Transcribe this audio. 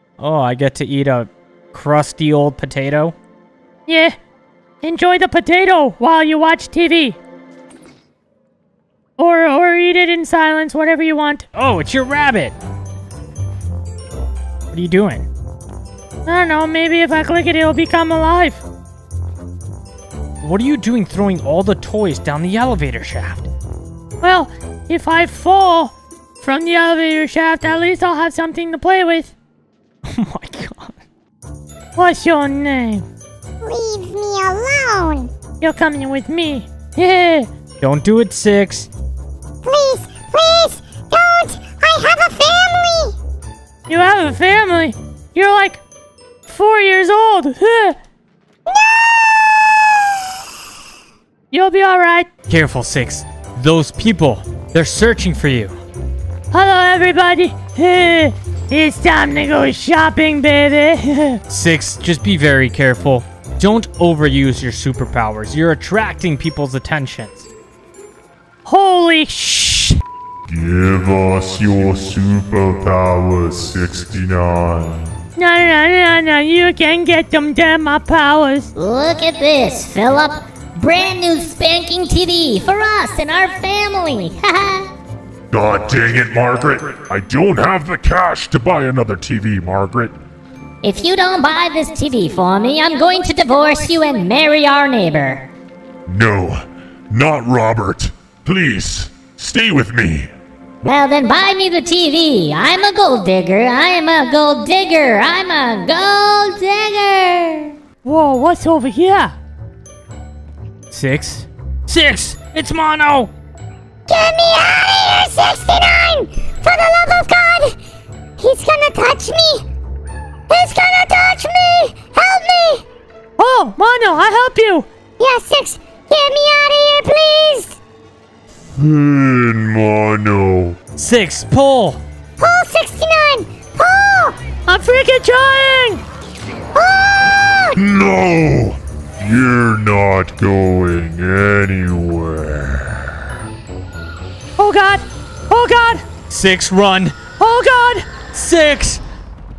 Oh, I get to eat a crusty old potato? Yeah. Enjoy the potato while you watch TV. Or or eat it in silence, whatever you want. Oh, it's your rabbit. What are you doing? I don't know, maybe if I click it, it'll become alive. What are you doing throwing all the toys down the elevator shaft? Well, if I fall from the elevator shaft, at least I'll have something to play with. Oh my god. What's your name? Leave me alone! You're coming with me. Yeah. Don't do it, Six. Please, please, don't! I have a family! You have a family. You're like four years old. No! You'll be alright. Careful, Six. Those people, they're searching for you. Hello, everybody. It's time to go shopping, baby. Six, just be very careful. Don't overuse your superpowers. You're attracting people's attentions. Holy sh! Give us your superpowers, 69. No, no, no, no. You can get them damn my powers. Look at this, Philip! Brand new spanking TV for us and our family! Haha! God dang it, Margaret. I don't have the cash to buy another TV, Margaret. If you don't buy this TV for me, I'm going to divorce you and marry our neighbor. No, not Robert. Please, stay with me. Well, then buy me the TV. I'm a gold digger. I'm a gold digger. I'm a gold digger. Whoa, what's over here? Six? Six! It's Mono! Get me out of here, 69! For the love of God! He's gonna touch me! He's gonna touch me! Help me! Oh, Mono, I help you. Yeah, Six, get me out of here, please! In mono. Six, pull! Pull 69! Pull! I'm freaking trying. No! You're not going anywhere. Oh God. Six, run! Oh God. Six!